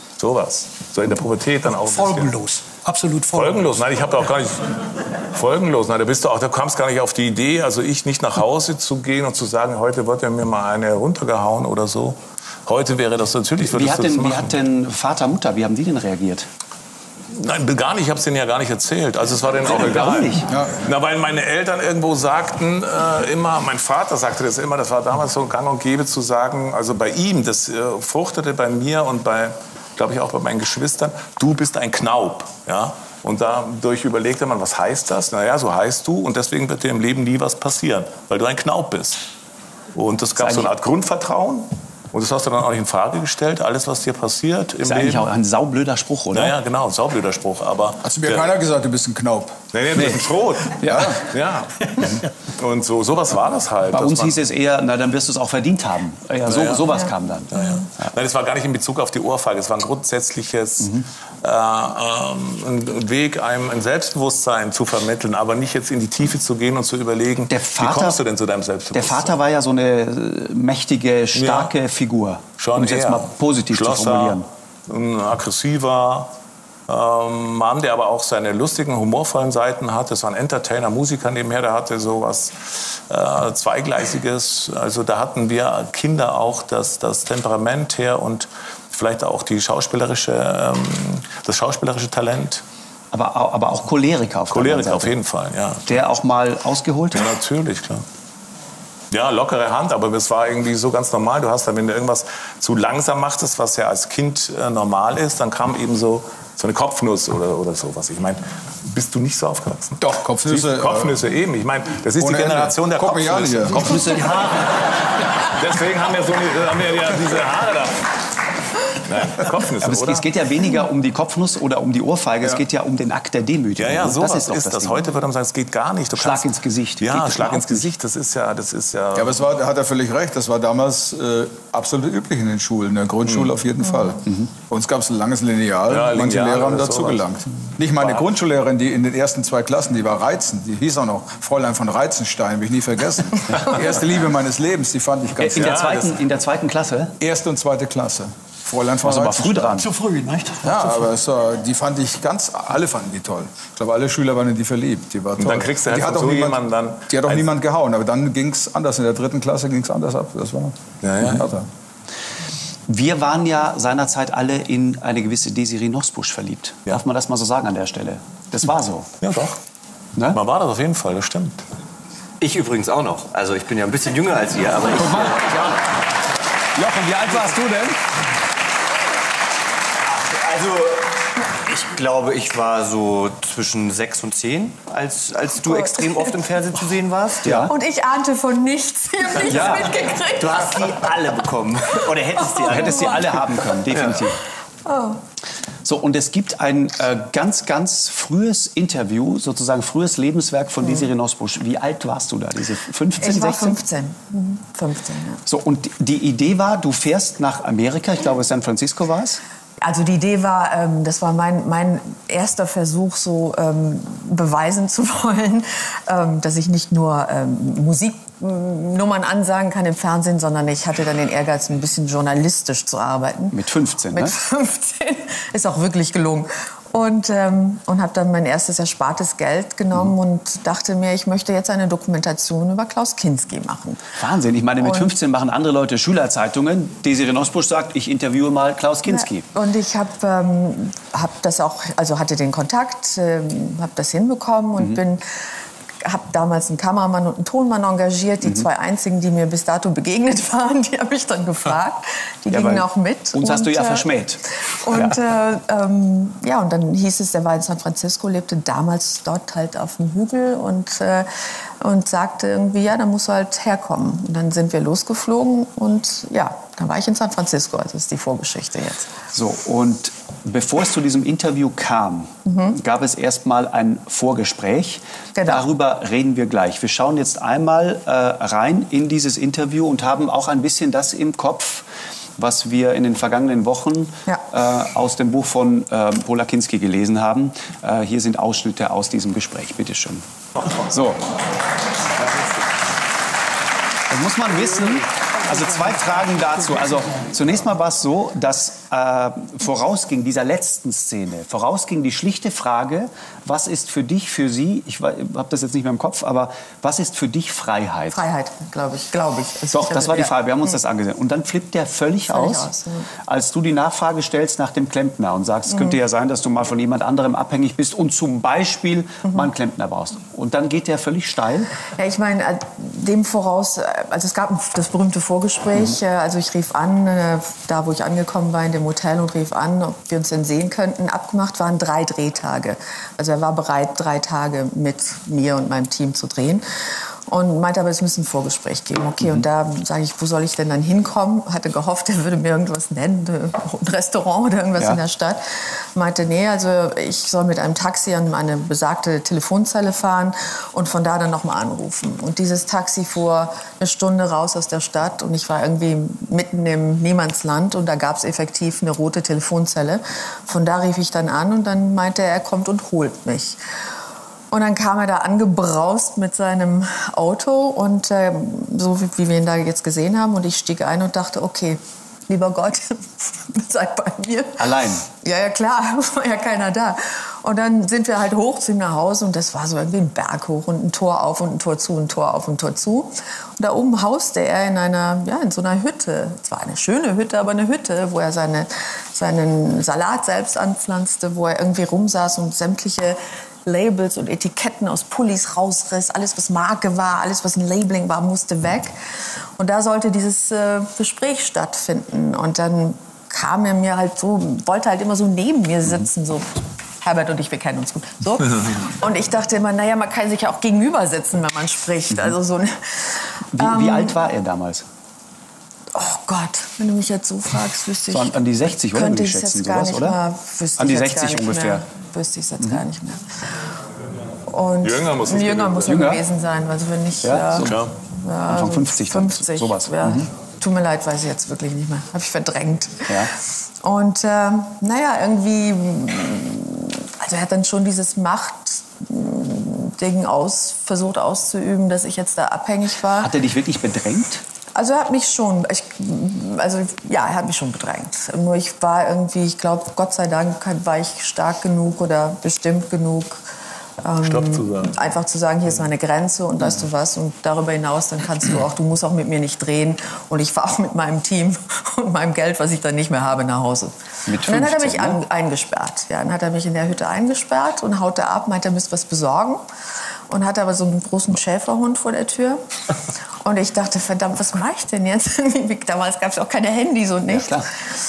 Sowas. So in der Pubertät dann auch. Folgenlos absolut folgenlos. Nein, ich habe auch gar nicht folgenlos. Nein, da bist du auch, da kamst gar nicht auf die Idee, also ich nicht nach Hause zu gehen und zu sagen, heute wird er mir mal eine runtergehauen oder so. Heute wäre das natürlich. Wie hat, denn, wie hat denn Vater, Mutter, wie haben die denn reagiert? Nein, gar nicht. Ich habe es denen ja gar nicht erzählt. Also es war denen auch egal. Nicht? Ja. Na, weil meine Eltern irgendwo sagten äh, immer, mein Vater sagte das immer, das war damals so gang und gäbe zu sagen, also bei ihm, das äh, fruchtete bei mir und bei glaube ich, auch bei meinen Geschwistern, du bist ein Knaub. Ja? Und dadurch überlegte man, was heißt das? Naja, so heißt du und deswegen wird dir im Leben nie was passieren, weil du ein Knaub bist. Und es gab so eine Art Grundvertrauen. Und das hast du dann auch nicht in Frage gestellt, alles, was dir passiert im ist eigentlich auch ein saublöder Spruch, oder? Naja, genau, ein saublöder Spruch. Aber Hast du mir keiner gesagt, du bist ein Knaub? Nee, nee, du bist ein Schrot. ja. ja. Und so sowas war das halt. Bei uns hieß es eher, na, dann wirst du es auch verdient haben. Ja, so, ja. Sowas kam dann. Ja, ja. Nein, es war gar nicht in Bezug auf die Ohrfeige. Es war ein grundsätzliches mhm. Äh, ein Weg, einem ein Selbstbewusstsein zu vermitteln, aber nicht jetzt in die Tiefe zu gehen und zu überlegen, Vater, wie kommst du denn zu deinem Selbstbewusstsein? Der Vater war ja so eine mächtige, starke Figur. Schon um es jetzt mal positiv Schlosser, zu formulieren. Ein aggressiver, Ähm, Mann, der aber auch seine lustigen, humorvollen Seiten hatte. Es war ein Entertainer, Musiker nebenher, der hatte so was äh, Zweigleisiges. Also da hatten wir Kinder auch das, das Temperament her und vielleicht auch die schauspielerische, ähm, das schauspielerische Talent. Aber, aber auch Choleriker auf Choleriker auf jeden Fall, ja. Der auch mal ausgeholt hat? Ja, natürlich, klar. Ja, lockere Hand, aber es war irgendwie so ganz normal. Du hast dann, wenn du irgendwas zu langsam machtest, was ja als Kind äh, normal ist, dann kam eben so, so eine Kopfnuss oder, oder sowas. Ich meine, bist du nicht so aufgewachsen? Doch, Kopfnüsse. Die Kopfnüsse äh, eben. Ich meine, das ist die Generation Ende. der Kopfnüsse. Kopfnüsse, die Haare. Deswegen haben wir, so, haben wir ja diese Haare da. Nein, Kopfnüsse, Aber es, es, geht ja weniger um die Kopfnuss oder um die Ohrfeige, ja. es geht ja um den Akt der Demütigung. Ja, ja, so das ist, ist das. das Heute würde man sagen, es geht gar nicht. Du Schlag kannst, ins Gesicht. Ja, Schlag ins Gesicht, das ist ja... Das ist ja, ja aber es war, hat er völlig recht, das war damals äh, absolut üblich in den Schulen, in der Grundschule mhm. auf jeden Fall. Mhm. Bei uns gab es ein langes Lineal, ja, manche Lineal Lehrer haben dazu gelangt. Nicht meine Grundschullehrerin, die in den ersten zwei Klassen, die war Reizen, die hieß auch noch Fräulein von Reizenstein, will ich nie vergessen. die erste Liebe meines Lebens, die fand ich ganz in der, zweiten, in der zweiten Klasse? Erste und zweite Klasse. Fräulein von war früh dran. Zu früh, nicht? Ja, aber es war, die fand ich ganz, alle fanden die toll. Ich glaube, alle Schüler waren in die verliebt. Die war toll. Und dann kriegst du halt die hat auch so niemand, dann Die hat auch niemand gehauen, aber dann ging es anders. In der dritten Klasse ging es anders ab. Das war ja, ja. härter. Wir waren ja seinerzeit alle in eine gewisse Desiree Nosbusch verliebt. Ja. Darf man das mal so sagen an der Stelle? Das war so. Ja, doch. Ne? Man war das auf jeden Fall, das stimmt. Ich übrigens auch noch. Also ich bin ja ein bisschen jünger als ihr, aber ich... Jochen, wie alt warst du denn? Also, ich glaube, ich war so zwischen sechs und zehn, als, als du extrem oft im Fernsehen zu sehen warst. Ja. Und ich ahnte von nichts. Ich habe nichts ja. mitgekriegt. Du hast die alle bekommen. Oder hättest die, oh, hättest die alle haben können, definitiv. Ja. Oh. So, und es gibt ein äh, ganz, ganz frühes Interview, sozusagen frühes Lebenswerk von mhm. Desiree Nosbusch. Wie alt warst du da? Diese 15, ich war 16? 15. Mhm. 15 ja. So, und die Idee war, du fährst nach Amerika, ich glaube San Francisco war es. Also die Idee war, ähm, das war mein, mein erster Versuch, so ähm, beweisen zu wollen, ähm, dass ich nicht nur ähm, Musiknummern ansagen kann im Fernsehen, sondern ich hatte dann den Ehrgeiz, ein bisschen journalistisch zu arbeiten. Mit 15, Mit ne? 15 ist auch wirklich gelungen und, ähm, und habe dann mein erstes erspartes Geld genommen mhm. und dachte mir, ich möchte jetzt eine Dokumentation über Klaus Kinski machen. Wahnsinn, ich meine, mit und 15 machen andere Leute Schülerzeitungen. Desiree Nosbusch sagt, ich interviewe mal Klaus Kinski. Ja, und ich habe ähm, hab das auch, also hatte den Kontakt, ähm, habe das hinbekommen und mhm. bin habe damals einen Kameramann und einen Tonmann engagiert. Die mhm. zwei einzigen, die mir bis dato begegnet waren, die habe ich dann gefragt. Die ja, gingen auch mit. Uns und, hast du ja äh, verschmäht. Und ja. Äh, ähm, ja, und dann hieß es, der war in San Francisco, lebte damals dort halt auf dem Hügel und äh, und sagte irgendwie, ja, da musst du halt herkommen. Und dann sind wir losgeflogen und ja, dann war ich in San Francisco. Also das ist die Vorgeschichte jetzt. So, und bevor es zu diesem Interview kam, mhm. gab es erstmal ein Vorgespräch. Genau. Darüber reden wir gleich. Wir schauen jetzt einmal äh, rein in dieses Interview und haben auch ein bisschen das im Kopf, was wir in den vergangenen Wochen ja. äh, aus dem Buch von äh, Pola Kinski gelesen haben. Äh, hier sind Ausschnitte aus diesem Gespräch. Bitte schön. So. Das muss man wissen. Also zwei Fragen dazu. Also zunächst mal war es so, dass äh, vorausging dieser letzten Szene, vorausging die schlichte Frage, was ist für dich, für Sie, ich habe das jetzt nicht mehr im Kopf, aber was ist für dich Freiheit? Freiheit, glaube ich, glaube ich. Also Doch, das war die Frage, wir haben uns das angesehen. Und dann flippt der völlig, völlig aus, aus ja. als du die Nachfrage stellst nach dem Klempner und sagst, es könnte mhm. ja sein, dass du mal von jemand anderem abhängig bist und zum Beispiel mhm. mal einen Klempner brauchst. Und dann geht der völlig steil. Ja, ich meine, äh, dem voraus, äh, also es gab das berühmte Vorgespräch, mhm. Äh, also ich rief an, da wo ich angekommen war in dem Hotel und rief an, ob wir uns denn sehen könnten. Abgemacht waren drei Drehtage. Also er war bereit, drei Tage mit mir und meinem Team zu drehen und meinte aber, es müsse ein Vorgespräch geben. Okay, mhm. und da sage ich, wo soll ich denn dann hinkommen? Hatte gehofft, er würde mir irgendwas nennen, ein Restaurant oder irgendwas ja. in der Stadt. Meinte, nee, also ich soll mit einem Taxi an eine besagte Telefonzelle fahren und von da dann nochmal anrufen. Und dieses Taxi fuhr eine Stunde raus aus der Stadt und ich war irgendwie mitten im Niemandsland und da gab es effektiv eine rote Telefonzelle. Von da rief ich dann an und dann meinte er, er kommt und holt mich. Und dann kam er da angebraust mit seinem Auto und äh, so wie, wie wir ihn da jetzt gesehen haben. Und ich stieg ein und dachte, okay, lieber Gott, seid bei mir. Allein? Ja, ja, klar, war ja keiner da. Und dann sind wir halt hoch zu ihm nach Hause und das war so irgendwie ein Berg hoch und ein Tor auf und ein Tor zu, ein Tor auf und ein Tor zu. Und da oben hauste er in einer, ja, in so einer Hütte. Zwar eine schöne Hütte, aber eine Hütte, wo er seine, seinen Salat selbst anpflanzte, wo er irgendwie rumsaß und sämtliche Labels und Etiketten aus Pullis rausriss. Alles, was Marke war, alles, was ein Labeling war, musste weg. Und da sollte dieses äh, Gespräch stattfinden. Und dann kam er mir halt so, wollte halt immer so neben mir sitzen, so Herbert und ich, wir kennen uns gut. So. Und ich dachte immer, naja, man kann sich ja auch gegenüber sitzen, wenn man spricht. Also so, wie, ähm, wie alt war er damals? Oh Gott, wenn du mich jetzt so fragst, wüsste ich. So an, an die 60, oder? Könnte ich schätzen, sowas, oder? Mehr, an die 60 ungefähr. Mehr, wüsste ich es jetzt mhm. gar nicht mehr. Und jünger muss, es jünger muss er gewesen sein. Also wenn nicht, ja, so, ja. Anfang 50, 50 sowas. Ja. Mhm. Tut mir leid, weiß ich jetzt wirklich nicht mehr. Habe ich verdrängt. Ja. Und ähm, naja, irgendwie, also er hat dann schon dieses Machtding aus, versucht auszuüben, dass ich jetzt da abhängig war. Hat er dich wirklich bedrängt? Also er hat mich schon, ich, also ja, er hat mich schon bedrängt. Nur ich war irgendwie, ich glaube, Gott sei Dank war ich stark genug oder bestimmt genug, ähm, Stopp zu sagen. Einfach zu sagen, hier ist meine Grenze und weißt du was und darüber hinaus, dann kannst du auch, du musst auch mit mir nicht drehen und ich fahre auch mit meinem Team und meinem Geld, was ich dann nicht mehr habe, nach Hause. Mit 15, und dann hat er mich ne? an, eingesperrt. Ja, dann hat er mich in der Hütte eingesperrt und haut da ab, meint, er müsste was besorgen und hatte aber so einen großen Schäferhund vor der Tür. Und ich dachte, verdammt, was mache ich denn jetzt? Damals gab es auch keine Handys und nichts. Ja,